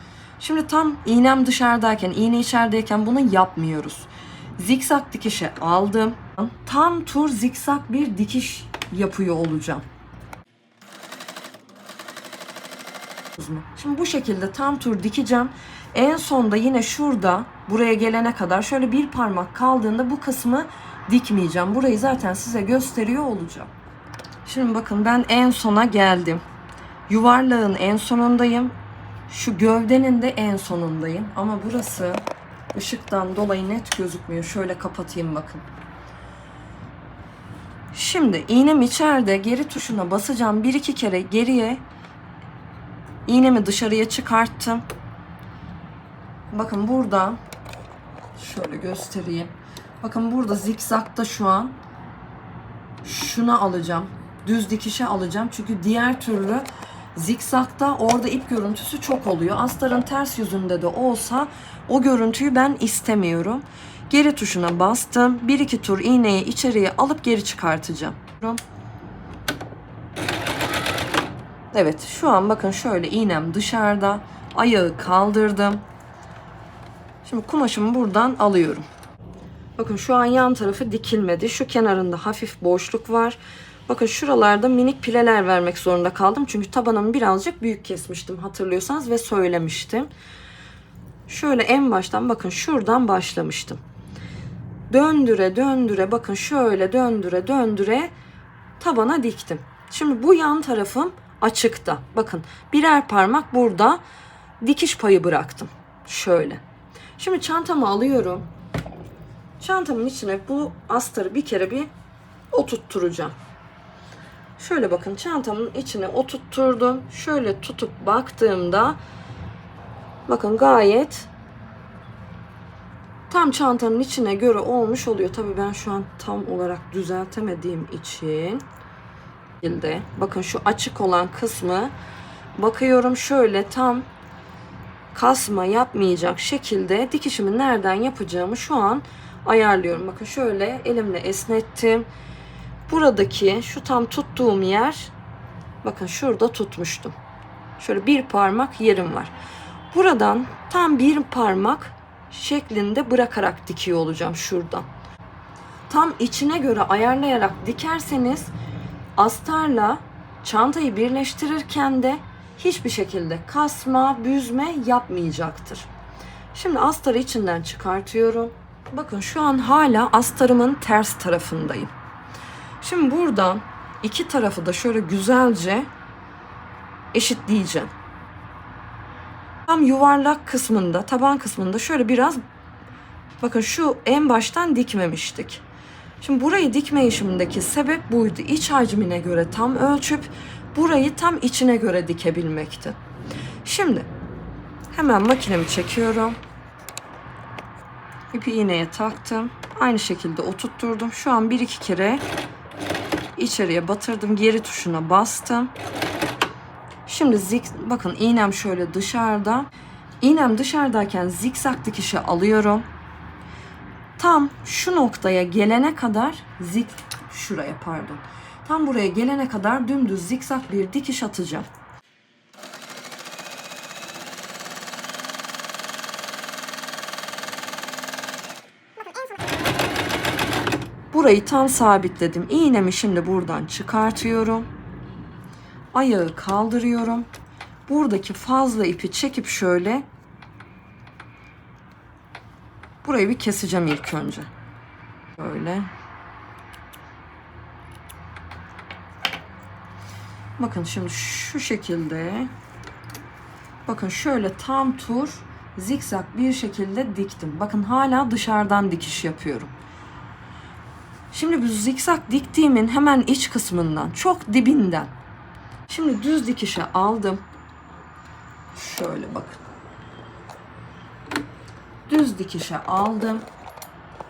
Şimdi tam iğnem dışarıdayken, iğne içerideyken bunu yapmıyoruz. Zikzak dikişe aldım. Tam tur zikzak bir dikiş yapıyor olacağım. Şimdi bu şekilde tam tur dikeceğim. En sonda yine şurada buraya gelene kadar şöyle bir parmak kaldığında bu kısmı dikmeyeceğim. Burayı zaten size gösteriyor olacağım. Şimdi bakın ben en sona geldim. Yuvarlağın en sonundayım. Şu gövdenin de en sonundayım. Ama burası ışıktan dolayı net gözükmüyor. Şöyle kapatayım bakın. Şimdi iğnem içeride geri tuşuna basacağım. Bir iki kere geriye iğnemi dışarıya çıkarttım. Bakın burada şöyle göstereyim. Bakın burada zikzakta şu an şunu alacağım. Düz dikişe alacağım. Çünkü diğer türlü Zikzakta orada ip görüntüsü çok oluyor. Astarın ters yüzünde de olsa o görüntüyü ben istemiyorum. Geri tuşuna bastım. Bir iki tur iğneyi içeriye alıp geri çıkartacağım. Evet şu an bakın şöyle iğnem dışarıda. Ayağı kaldırdım. Şimdi kumaşımı buradan alıyorum. Bakın şu an yan tarafı dikilmedi. Şu kenarında hafif boşluk var. Bakın şuralarda minik pileler vermek zorunda kaldım. Çünkü tabanımı birazcık büyük kesmiştim hatırlıyorsanız ve söylemiştim. Şöyle en baştan bakın şuradan başlamıştım. Döndüre döndüre bakın şöyle döndüre döndüre tabana diktim. Şimdi bu yan tarafım açıkta. Bakın birer parmak burada dikiş payı bıraktım. Şöyle. Şimdi çantamı alıyorum. Çantamın içine bu astarı bir kere bir oturtturacağım. Şöyle bakın çantamın içine oturtturdum. Şöyle tutup baktığımda bakın gayet tam çantanın içine göre olmuş oluyor. Tabii ben şu an tam olarak düzeltemediğim için şekilde bakın şu açık olan kısmı bakıyorum şöyle tam kasma yapmayacak şekilde dikişimi nereden yapacağımı şu an ayarlıyorum. Bakın şöyle elimle esnettim. Buradaki şu tam tuttuğum yer bakın şurada tutmuştum. Şöyle bir parmak yerim var. Buradan tam bir parmak şeklinde bırakarak dikiyor olacağım şuradan. Tam içine göre ayarlayarak dikerseniz astarla çantayı birleştirirken de hiçbir şekilde kasma, büzme yapmayacaktır. Şimdi astarı içinden çıkartıyorum. Bakın şu an hala astarımın ters tarafındayım. Şimdi buradan iki tarafı da şöyle güzelce eşitleyeceğim. Tam yuvarlak kısmında, taban kısmında şöyle biraz bakın şu en baştan dikmemiştik. Şimdi burayı dikme işimdeki sebep buydu. İç hacmine göre tam ölçüp burayı tam içine göre dikebilmekti. Şimdi hemen makinemi çekiyorum. İpi iğneye taktım. Aynı şekilde oturtturdum. Şu an bir iki kere içeriye batırdım. Geri tuşuna bastım. Şimdi zik, bakın iğnem şöyle dışarıda. İğnem dışarıdayken zikzak dikişi alıyorum. Tam şu noktaya gelene kadar zik şuraya pardon. Tam buraya gelene kadar dümdüz zikzak bir dikiş atacağım. Burayı tam sabitledim. İğnemi şimdi buradan çıkartıyorum. Ayağı kaldırıyorum. Buradaki fazla ipi çekip şöyle burayı bir keseceğim ilk önce. Böyle. Bakın şimdi şu şekilde bakın şöyle tam tur zikzak bir şekilde diktim. Bakın hala dışarıdan dikiş yapıyorum. Şimdi bu zikzak diktiğimin hemen iç kısmından, çok dibinden. Şimdi düz dikişe aldım. Şöyle bakın. Düz dikişe aldım.